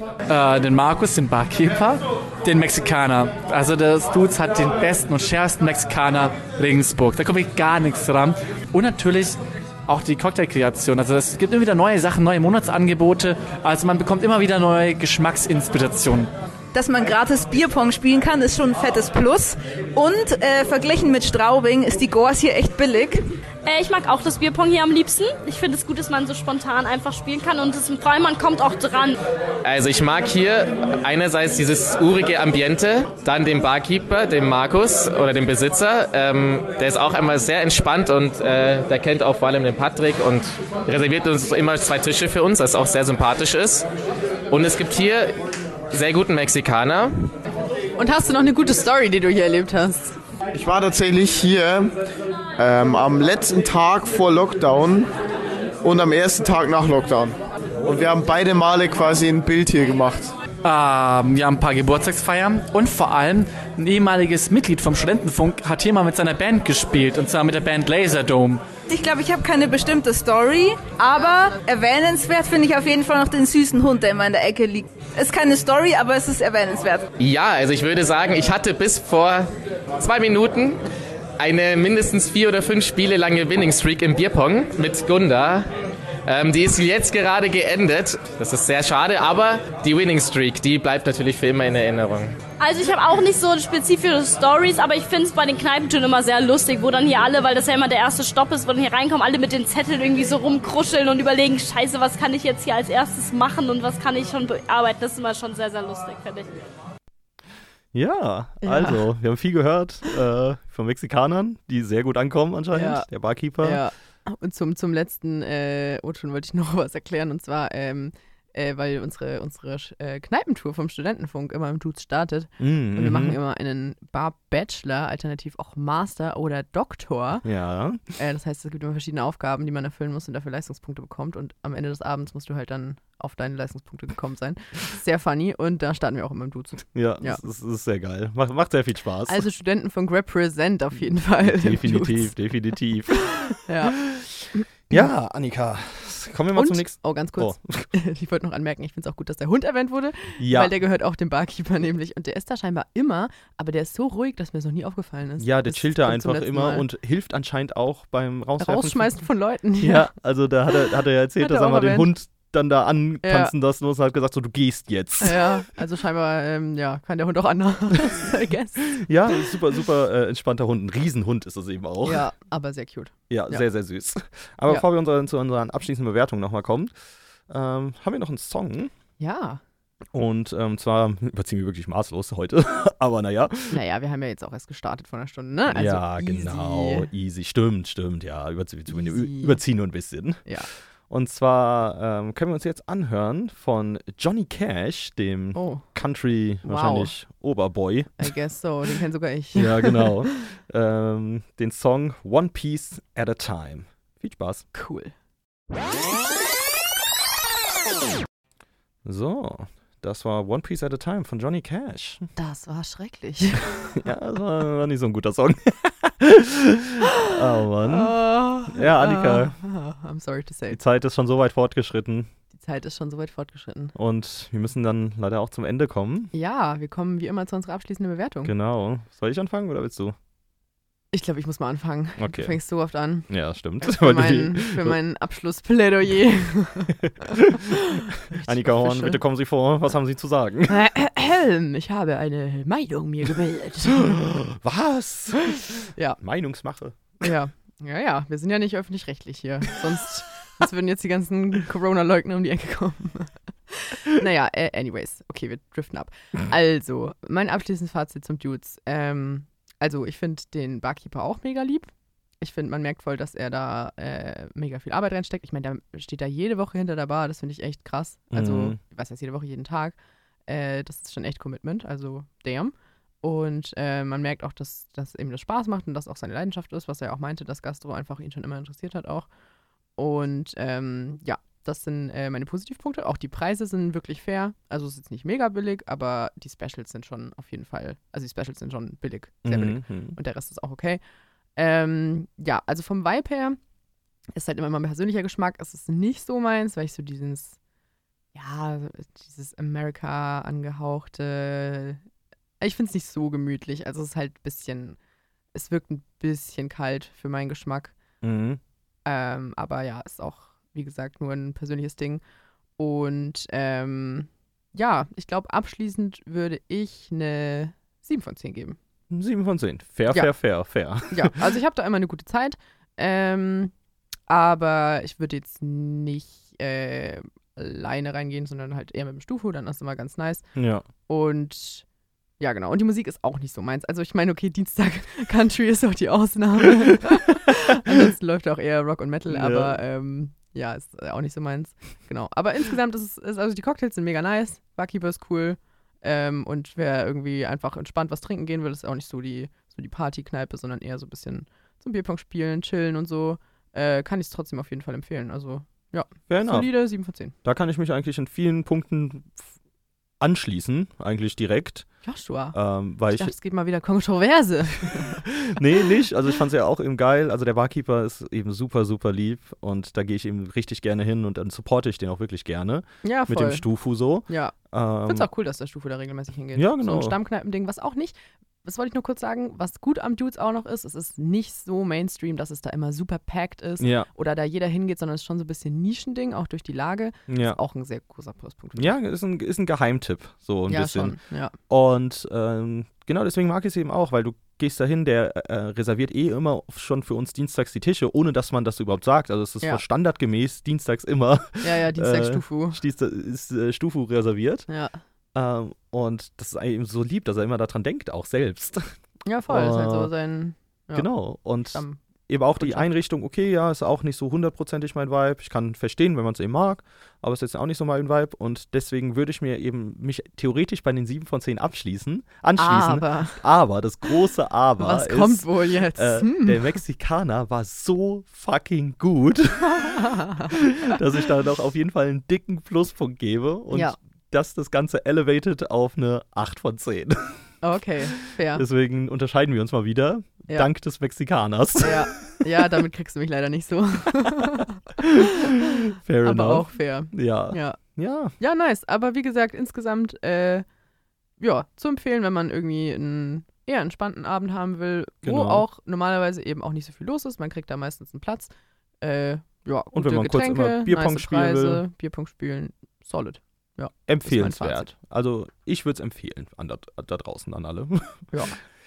Äh, den Markus, den Barkeeper, den Mexikaner. Also das Dudes hat den besten und schärfsten Mexikaner Regensburg. Da komme ich gar nichts dran. Und natürlich auch die Cocktailkreation. Also es gibt immer wieder neue Sachen, neue Monatsangebote. Also man bekommt immer wieder neue Geschmacksinspirationen. Dass man gratis Bierpong spielen kann, ist schon ein fettes Plus. Und äh, verglichen mit Straubing ist die Gors hier echt billig. Äh, ich mag auch das Bierpong hier am liebsten. Ich finde es gut, dass man so spontan einfach spielen kann und es, vor allem man kommt auch dran. Also ich mag hier einerseits dieses urige Ambiente, dann den Barkeeper, den Markus oder den Besitzer. Ähm, der ist auch immer sehr entspannt und äh, der kennt auch vor allem den Patrick und reserviert uns immer zwei Tische für uns, was auch sehr sympathisch ist. Und es gibt hier sehr guten Mexikaner, Und hast du noch eine gute Story, die du hier erlebt hast? Ich war tatsächlich hier ähm, am letzten Tag vor Lockdown und am ersten Tag nach Lockdown. Und wir haben beide Male quasi ein Bild hier gemacht. Ähm, wir haben ein paar Geburtstagsfeiern und vor allem ein ehemaliges Mitglied vom Studentenfunk hat hier mal mit seiner Band gespielt und zwar mit der Band Laserdome. Ich glaube, ich habe keine bestimmte Story, aber erwähnenswert finde ich auf jeden Fall noch den süßen Hund, der immer in der Ecke liegt. Ist keine Story, aber es ist erwähnenswert. Ja, also ich würde sagen, ich hatte bis vor zwei Minuten eine mindestens vier oder fünf Spiele lange Winning Streak im Bierpong mit Gunda. Ähm, die ist jetzt gerade geendet. Das ist sehr schade, aber die Winning Streak, die bleibt natürlich für immer in Erinnerung. Also ich habe auch nicht so spezifische Stories, aber ich finde es bei den Kneipentüren immer sehr lustig, wo dann hier alle, weil das ja immer der erste Stopp ist, wo dann hier reinkommen, alle mit den Zetteln irgendwie so rumkruscheln und überlegen, scheiße, was kann ich jetzt hier als erstes machen und was kann ich schon bearbeiten. Das ist immer schon sehr, sehr lustig, finde ich. Ja, Ja. also, wir haben viel gehört äh, von Mexikanern, die sehr gut ankommen anscheinend. Ja. Der Barkeeper. Und zum, zum letzten äh, O-Ton wollte ich noch was erklären. Und zwar ähm, äh, weil unsere, unsere äh, Kneipentour vom Studentenfunk immer im Dudes startet. Mhm, und wir mhm. machen immer einen Bar-Bachelor, alternativ auch Master oder Doktor. Ja. Äh, das heißt, es gibt immer verschiedene Aufgaben, die man erfüllen muss und dafür Leistungspunkte bekommt. Und am Ende des Abends musst du halt dann auf deine Leistungspunkte gekommen sein. Sehr funny. Und da starten wir auch immer im Dudes. Ja, Ja. Das, das ist sehr geil. Macht, macht sehr viel Spaß. Also Studentenfunk represent auf jeden Fall. im definitiv, Dudes. definitiv. Ja. ja, Annika. Kommen wir mal und, zum nächsten. Oh, ganz kurz. Ich wollte noch anmerken, ich finde es auch gut, dass der Hund erwähnt wurde, Ja. weil der gehört auch dem Barkeeper nämlich. Und der ist da scheinbar immer, aber der ist so ruhig, dass mir das noch nie aufgefallen ist. Ja, der Das chillt da kommt zum einfach letzten immer Mal. und hilft anscheinend auch beim Rauswerfen. Rausschmeißen von Leuten. Ja, also da hat er, hat er ja erzählt, Hat er dass er auch mal den erwähnt. Hund dann da antanzen Ja. lassen muss und hat gesagt, so du gehst jetzt. Ja, also scheinbar ähm, ja, kann der Hund auch anders, I guess. Ja, super, super äh, entspannter Hund. Ein Riesenhund ist es eben auch. Ja, aber sehr cute. Ja, Ja. sehr, sehr süß. Aber Ja. bevor wir unseren, zu unseren abschließenden Bewertungen nochmal kommen, ähm, haben wir noch einen Song. Ja. Und ähm, zwar überziehen wir wirklich maßlos heute, aber naja. Naja, wir haben ja jetzt auch erst gestartet vor einer Stunde, ne? Also ja, easy. genau, easy. Stimmt, stimmt, ja. Überziehen, Easy. überziehen nur ein bisschen. Ja. Und zwar ähm, können wir uns jetzt anhören von Johnny Cash, dem Oh. Country Wow. wahrscheinlich Oberboy. I guess so, den kennt sogar ich. Ja, genau. ähm, den Song One Piece at a Time. Viel Spaß. Cool. So, das war One Piece at a Time von Johnny Cash. Das war schrecklich. Ja, das war, war nicht so ein guter Song. oh Mann. Ah, Ja, Annika. ah, ah, I'm sorry to say. Die Zeit ist schon so weit fortgeschritten Die Zeit ist schon so weit fortgeschritten. und wir müssen dann leider auch zum Ende kommen. Ja, wir kommen wie immer zu unserer abschließenden Bewertung. Genau. Soll ich anfangen oder willst du? Ich glaube, ich muss mal anfangen. Du Okay. fängst so oft an. Ja, stimmt. Für Weil du meinen, die- für meinen Abschlussplädoyer. Annika Horn, Fische. bitte kommen Sie vor. Was haben Sie zu sagen? Ahem, Äh, ich habe eine Meinung mir gebildet. Was? Ja. Meinungsmache. ja, ja, ja. Wir sind ja nicht öffentlich-rechtlich hier. Sonst, sonst würden jetzt die ganzen Corona-Leugner um die Ecke kommen. naja, äh, anyways. Okay, wir driften ab. Also, mein abschließendes Fazit zum Dudes. Ähm, also, ich finde den Barkeeper auch mega lieb. Ich finde, man merkt voll, dass er da äh, mega viel Arbeit reinsteckt. Ich meine, der steht da jede Woche hinter der Bar. Das finde ich echt krass. Also, Mhm. was heißt jede Woche, jeden Tag. Äh, das ist schon echt Commitment. Also, damn. Und äh, man merkt auch, dass, dass ihm das Spaß macht und dass auch seine Leidenschaft ist, was er auch meinte, dass Gastro einfach ihn schon immer interessiert hat auch. Und ähm, ja, das sind äh, meine Positivpunkte. Auch die Preise sind wirklich fair. Also es ist jetzt nicht mega billig, aber die Specials sind schon auf jeden Fall, also die Specials sind schon billig, sehr billig. Mhm. Und der Rest ist auch okay. Ähm, ja, also vom Vibe her ist halt immer mein persönlicher Geschmack. Es ist nicht so meins, weil ich so dieses, ja, dieses America angehauchte. Ich finde es nicht so gemütlich. Also es ist halt ein bisschen, es wirkt ein bisschen kalt für meinen Geschmack. Mhm. Ähm, aber ja, ist auch, wie gesagt, nur ein persönliches Ding. Und ähm, ja, ich glaube, abschließend würde ich eine 7 von 10 geben. 7 von 10. Fair, Ja. fair, fair, fair. Ja, also ich habe da immer eine gute Zeit. Ähm, aber ich würde jetzt nicht äh, alleine reingehen, sondern halt eher mit dem Stufo, dann ist immer ganz nice. Ja. Und ja, genau. Und die Musik ist auch nicht so meins. Also ich meine, okay, Dienstag Country ist auch die Ausnahme. Ansonsten läuft auch eher Rock und Metal, Ja. aber ähm, ja, ist äh, auch nicht so meins. Genau. Aber insgesamt ist es, ist, also die Cocktails sind mega nice, Barkeeper ist cool. Ähm, und wer irgendwie einfach entspannt was trinken gehen will, ist auch nicht so die, so die Partykneipe, sondern eher so ein bisschen zum Bierpong spielen, chillen und so. Äh, kann ich es trotzdem auf jeden Fall empfehlen. Also Fair enough. solide 7 von 10. Da kann ich mich eigentlich in vielen Punkten f- anschließen, eigentlich direkt. Joshua. Ähm, weil ich ich, dachte, es geht mal wieder Kontroverse. nee, nicht. Also ich fand es ja auch eben geil. Also der Barkeeper ist eben super, super lieb und da gehe ich eben richtig gerne hin und dann supporte ich den auch wirklich gerne. ja, Ah, voll. Mit dem Stufu so. Ja. Ich Ähm, finde es auch cool, dass der Stufe da regelmäßig hingeht. Ja, So genau. ein Stammkneipending, was auch nicht, das wollte ich nur kurz sagen, was gut am Dudes auch noch ist, es ist nicht so Mainstream, dass es da immer super packed ist ja, oder da jeder hingeht, sondern es ist schon so ein bisschen Nischending, auch durch die Lage. ja. Ist auch ein sehr großer Pluspunkt. Ja, ist ein, ist ein Geheimtipp, so ein ja bisschen. schon. Ja. Und ähm, genau deswegen mag ich es eben auch, weil du gehst dahin, der äh, reserviert eh immer schon für uns dienstags die Tische, ohne dass man das überhaupt sagt. Also es ist Ja. standardgemäß dienstags immer ja, ja, Äh. Dienstagsstufu. stieß- ist äh, Stufu reserviert. ja. Ähm, und das ist eben so lieb, dass er immer daran denkt, auch selbst. ja, voll. ist halt so äh, sein ja, Genau. Und Stamm. eben auch die Einrichtung, okay, ja, ist auch nicht so hundertprozentig mein Vibe. Ich kann verstehen, wenn man es eben mag, aber es ist jetzt auch nicht so mein Vibe. Und deswegen würde ich mir eben mich theoretisch bei den 7 von 10 abschließen, anschließen. Aber. aber das große Aber Was ist, kommt wohl jetzt? Äh, Hm. Der Mexikaner war so fucking gut, dass ich da noch auf jeden Fall einen dicken Pluspunkt gebe. Und Ja. dass das Ganze elevated auf eine 8 von 10. Okay, fair. Deswegen unterscheiden wir uns mal wieder. Ja. Dank des Mexikaners. Ja. ja, damit kriegst du mich leider nicht so. Fair Aber enough. auch fair. Ja. Ja. Ja. Ja, nice. Aber wie gesagt, insgesamt, äh, ja, zu empfehlen, wenn man irgendwie einen eher entspannten Abend haben will, Genau. wo auch normalerweise eben auch nicht so viel los ist. Man kriegt da meistens einen Platz. Äh, ja, gute Und wenn man kurz Getränke, immer Bierpong nice spielen Preise, Bierpong spielen, solid. Ja. Das ist Empfehlenswert. Also ich würde es empfehlen an da, da draußen an alle. Ja.